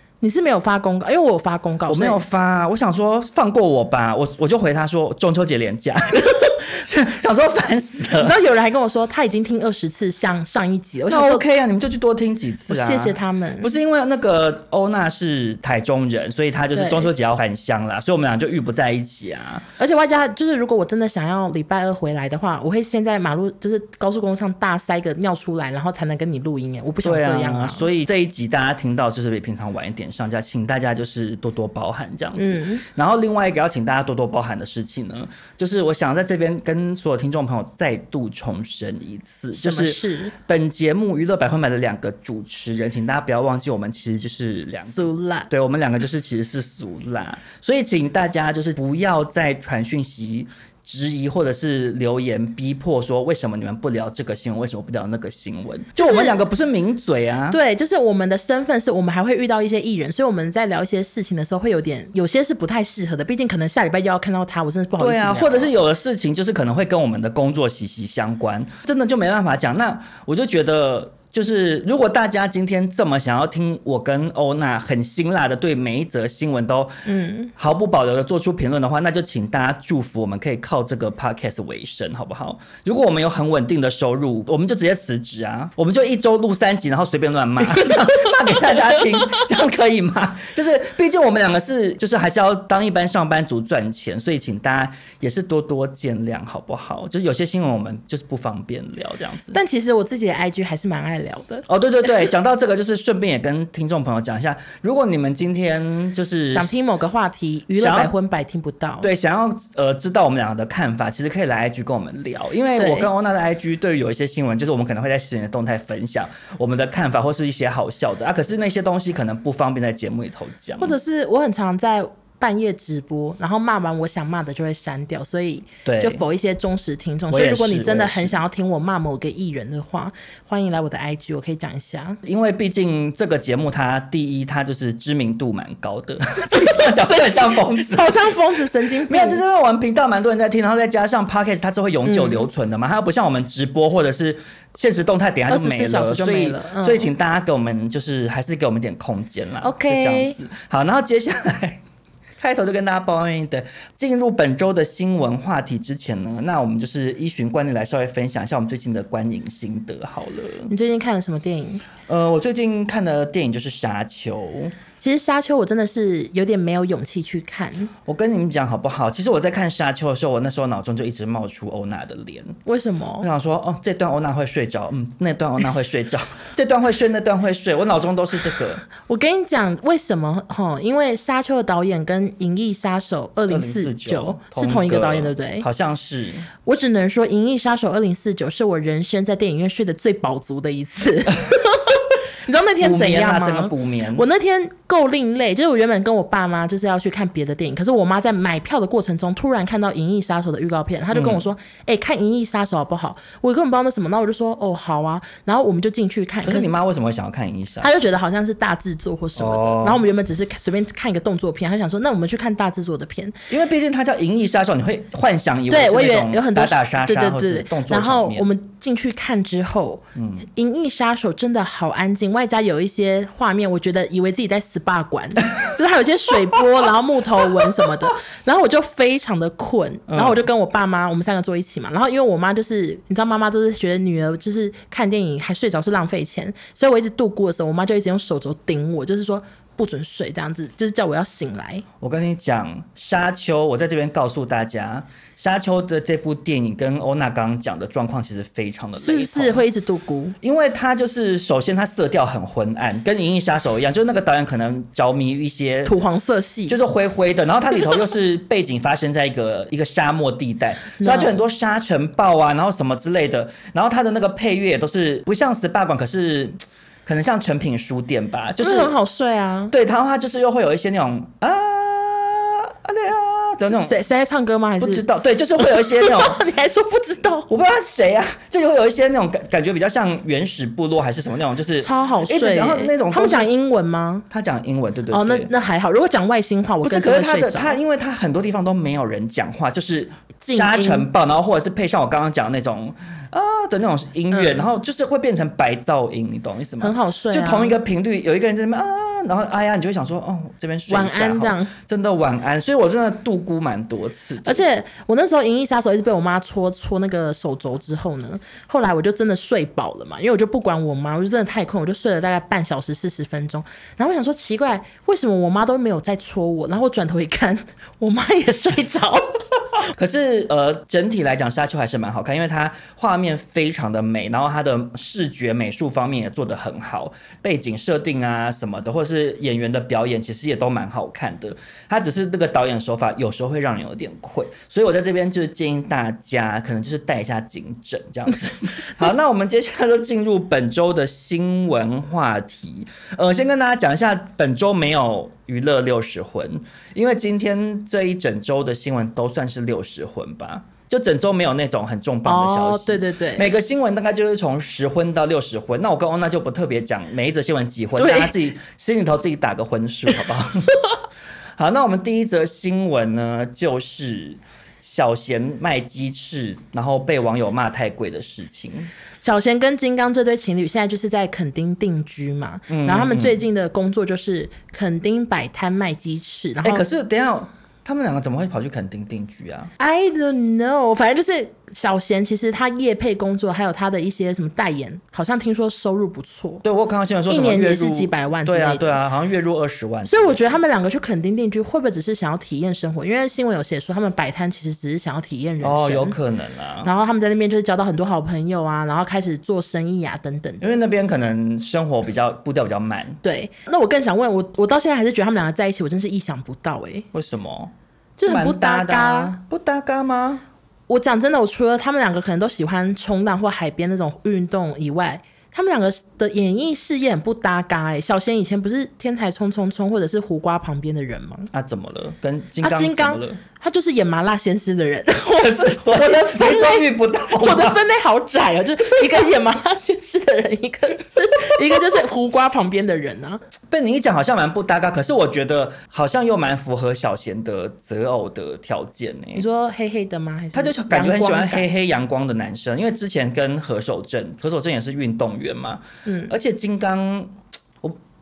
你是没有发公告，因为我有发公告，我没有所发，我想说放过我吧，我我就回他说中秋节连假， 想说烦死以。你了。知道有人还跟我说他已经听二十次像上一集了，我想那说 OK 啊，你们就去多听几我次啊。谢谢他们不。是因为那个欧娜是台中人，所以她就是对中秋节要返乡啦，所以我们俩就遇不在一起啊。而且外加就是，如果我真的想要礼拜二回来的话，我会先在马路就是高速公路上大塞个尿出来，然后才能跟你录音。哎，我不想对这啊，样啊。所以这一集大家听到就是比平常晚一点上架，请大家就是多多包涵这样子。嗯然后另外一个要请大家多多包涵的事情呢，就是我想在这边跟所有听众朋友再度重申一次，就什么是事？本节目娱乐百分百的两个主持人，请大家不要忘记，我们其实就是两苏拉，对我们两个就是其实是俗辣，所以请大家就是不要再传讯息。质疑或者是留言逼迫说，为什么你们不聊这个新闻，为什么不聊那个新闻？就就是我们两个不是名嘴啊，对，就是我们的身份是我们还会遇到一些艺人，所以我们在聊一些事情的时候，会有点有些是不太适合的，毕竟可能下礼拜又要看到他，我真的不好意思对聊。啊，或者是有的事情就是可能会跟我们的工作息息相关，真的就没办法讲。那我就觉得。就是如果大家今天这么想要听我跟欧娜很辛辣的对每一则新闻都嗯毫不保留的做出评论的话，那就请大家祝福我们可以靠这个 podcast 为生，好不好？如果我们有很稳定的收入，我们就直接辞职啊，我们就一周录三集，然后随便乱骂，这样骂给大家听，这样可以吗？就是毕竟我们两个是就是还是要当一般上班族赚钱，所以请大家也是多多见谅，好不好？就是有些新闻我们就是不方便聊这样子。但其实我自己的 IG 还是蛮爱聊的。哦，对对对，讲到这个，就是顺便也跟听众朋友讲一下，如果你们今天就是想听某个话题，娱乐想要百分百听不到。，对想要呃知道我们两个的看法，其实可以来 IG 跟我们聊，因为对我跟欧娜的 IG 对于有一些新闻，就是我们可能会在私人的动态分享我们的看法或是一些好笑的啊，可是那些东西可能不方便在节目里头讲，或者是我很常在半夜直播，然后骂完我想骂的就会删掉，所以对就否一些忠实听众。我所也以如果你是真的我也是很想要听我骂某个艺人的话，欢迎来我的 IG，我可以讲一下。 因为毕竟这个节目它第一它就是知名度蛮高 的，这样讲会很像疯子。好像疯子神经病，没有，就是因为我们频道蛮多人在听，然后再加上 podcast 它是会永嗯久留存的嘛，它又不像我们直播或者是现实动态，等一下就没24小时了，就所以没了嗯所以请大家给我们就是还是给我们一点空间啦 OK 就这样子。好，然后接下来开头就跟大家抱怨一点，进入本周的新闻话题之前呢，那我们就是依循惯例来稍微分享一下我们最近的观影心得好了。你最近看了什么电影？呃，我最近看的电影就是《沙丘》。其实《沙丘》我真的是有点没有勇气去看，我跟你们讲好不好？其实我在看《沙丘》的时候，我那时候脑中就一直冒出欧娜的脸，为什我么？想说，哦，这段欧娜会睡着，嗯，那段欧娜会睡着， 这段会睡，那段会睡，我脑中都是这个。我跟你讲为什么哈？因为《沙丘》的导演跟《银翼杀手二零四九2049》是同一个导演，对不对？好像是。我只能说，《银翼杀手二零四九》是我人生在电影院睡得最饱足的一 次。你知道那天补怎眠样啊，吗？整个补眠。我那天够另类，就是我原本跟我爸妈就是要去看别的电影，可是我妈在买票的过程中突然看到《银翼杀手》的预告片，她就嗯跟我说：“哎、看《银翼杀手》好不好？”我根本不知道那什么，那我就说：“哦，好啊。”然后我们就进去看，可可是你是妈为什么会想要看医生？她就觉得好像是大制作或什么的。哦然后我们原本只是看随便看一个动作片，她就想说：“那我们去看大制作的片。”因为毕竟它叫《银翼杀手》，你会幻想以为对，是我以那为种有很多打打杀对杀对或对是对动作然场后我面。们进去看之后，嗯，《银翼杀手》真的好安静，外加有一些画面，我觉得以为自己在 SPA 馆， 就是还有一些水波，然后木头纹什么的，然后我就非常的困，嗯然后我就跟我爸妈，我们三个坐一起嘛，然后因为我妈就是你知道，妈妈都是觉得女儿就是看电影还睡着是浪费钱，所以我一直度过的时候，我妈就一直用手肘顶我，就是说。不准睡，这样子就是叫我要醒来。我跟你讲，《沙丘》，我在这边告诉大家，《沙丘》的这部电影跟欧娜刚刚讲的状况其实非常的是不类似。是会一直度孤？因为它就是首先它色调很昏暗，跟《银翼杀手》一样，就是那个导演可能着迷于一些。土黄色系，就是灰灰的，然后它里头又是背景发生在一个 一个沙漠地带，所以它就很多沙尘暴啊，然后什么之类的，然后它的那个配乐也都是不像 SPA 馆，可是可能像成品书店吧，就是那很好睡啊。对，然后它就是又会有一些那种啊啊的那种，谁谁在唱歌吗？还不知是道，对， 就是会有一些那 种你还说不知道？我不知道他是谁啊， 就会有一些那种感感觉比较像原始部落还是什么那种，就是超好一睡直欸、然后那种他们都是讲英文吗？他讲英文，对对对。哦，那那还好。如果讲外星话，我不是，更会可是他睡的着。他，因为他很多地方都没有人讲话，就是静音沙尘暴，然后或者是配上我刚刚讲的那种啊的那种音乐，嗯然后就是会变成白噪音，你懂意思吗？很好睡啊就同一个频率，有一个人在那边啊，然后哎呀，你就会想说，哦，这边睡一下晚安这样好真的晚安。所以我真的度孤蛮多次的，而且我那时候《银翼杀手》一直被我妈戳戳那个手肘之后呢，后来我就真的睡饱了嘛，因为我就不管我妈，我就真的太困，我就睡了大概半小时四十分钟。然后我想说奇怪，为什么我妈都没有在戳我？然后我转头一看，我妈也睡 着。可是呃，整体来讲，《沙丘》还是蛮好看，因为它画面非常的美，然后它的视觉美术方面也做得很好，背景设定啊什么的，或是演员的表演，其实也都蛮好看的。它只是那个导演手法有时候会让人有点愧，所以我在这边就是建议大家，可能就是带一下颈枕这样子。 好，那我们接下来就进入本周的新闻话题。呃，先跟大家讲一下，本周没有娱乐六十魂，因为今天这一整周的新闻都算是六十魂吧，就整周没有那种很重磅的消息。哦对对对，每个新闻大概就是从十婚到六十婚，那我跟欧娜就不特别讲每一则新闻几婚，对大家自己心里头自己打个婚数，好 不好？好，那我们第一则新闻呢，就是小贤卖鸡翅，然后被网友骂太贵的事情。小贤跟金刚这对情侣现在就是在垦丁定居嘛，嗯然后他们最近的工作就是垦丁摆摊卖鸡翅，然哎、后可是等一下他们两个怎么会跑去垦丁定居啊？ I don't know，反正就是小贤，其实他业配工作，还有他的一些什么代言，好像听说收入不错，对我有看到新闻说一什么年月也入是几百万之对啊类的对啊，好像月入二十万。所以我觉得他们两个去垦丁定居，会不会只是想要体验生活？因为新闻有写说，他们摆摊其实只是想要体验人生，哦，有可能啊，然后他们在那边就是交到很多好朋友啊，然后开始做生意啊，等等的。因为那边可能生活比较步调比较慢，对，那我更想问我，我到现在还是觉得他们两个在一起，我真是意想不到哎、为什么？就是很不蛮搭搭的嘎。啊，不搭嘎吗？我讲真的，我除了他们两个可能都喜欢冲浪或海边那种运动以外，他们两个的演艺事业很不搭嘎哎、小仙以前不是天台冲冲冲或者是胡瓜旁边的人吗？啊，怎么了？跟金啊刚金刚怎么了？他就是演麻辣鲜师的人， 我可是所以我的你分说遇不到我的吗分类好窄哦、就是一个演麻辣鲜师的人，一个是 一个就是胡瓜旁边的人啊。被你一讲好像蛮不搭嘎，可是我觉得好像又蛮符合小贤的择偶的条件呢、你说黑黑的吗？还是他就感觉很喜欢黑阳光感。黑阳光的男生，因为之前跟何守正，何守正也是运动员嘛，嗯，而且金刚，我，